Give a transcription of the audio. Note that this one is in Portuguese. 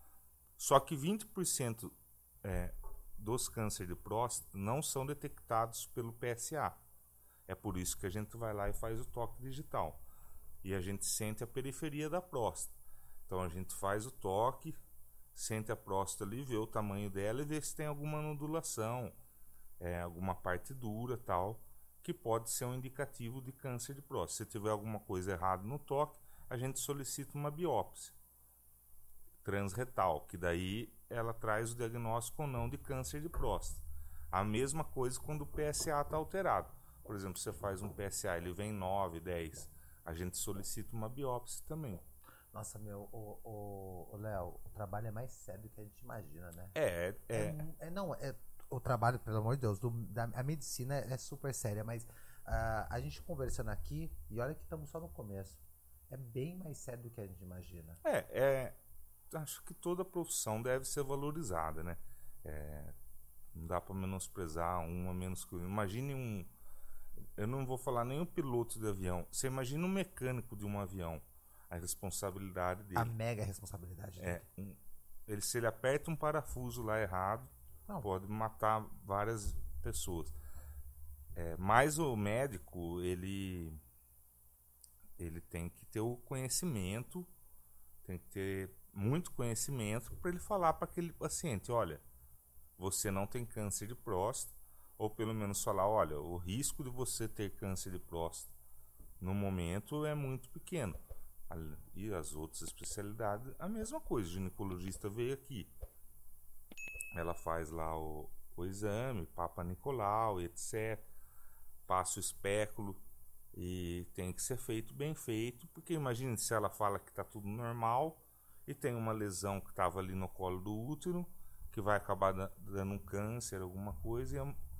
Só que 20% é, dos cânceres de próstata não são detectados pelo PSA. É por isso que a gente vai lá e faz o toque digital. E a gente sente a periferia da próstata. Então a gente faz o toque, sente a próstata ali, vê o tamanho dela e vê se tem alguma nodulação, é, alguma parte dura tal, que pode ser um indicativo de câncer de próstata. Se tiver alguma coisa errada no toque, a gente solicita uma biópsia transretal, que daí ela traz o diagnóstico ou não de câncer de próstata. A mesma coisa quando o PSA está alterado. Por exemplo, você faz um PSA, ele vem 9, 10, a gente solicita uma biópsia também. Nossa, meu, o, o, o Léo, o trabalho é mais sério do que a gente imagina, né? É, é, mu- é, não, é o trabalho, pelo amor de Deus, do- da, a medicina é, é super séria, mas ah, a gente conversando aqui, e olha que estamos só no começo, é bem mais sério do que a gente imagina. é, é, acho que toda profissão deve ser valorizada, né? É, não dá para menosprezar uma menos que. Imagine um, eu não vou falar nem o piloto de avião. Você imagina um mecânico de um avião, a responsabilidade dele. A mega responsabilidade. É, dele. um- ele, se ele aperta um parafuso lá errado, Não. pode matar várias pessoas. É, mas o médico, ele, ele tem que ter o conhecimento, tem que ter muito conhecimento para ele falar para aquele paciente, olha, você não tem câncer de próstata, ou pelo menos falar, olha, o risco de você ter câncer de próstata no momento é muito pequeno. E as outras especialidades, a mesma coisa. O ginecologista veio aqui. Ela faz lá o, o exame, Papa Nicolau, etc. Passa o espéculo e tem que ser feito bem feito, porque imagine se ela fala que está tudo normal e tem uma lesão que estava ali no colo do útero, que vai acabar da- dando um câncer, alguma coisa, e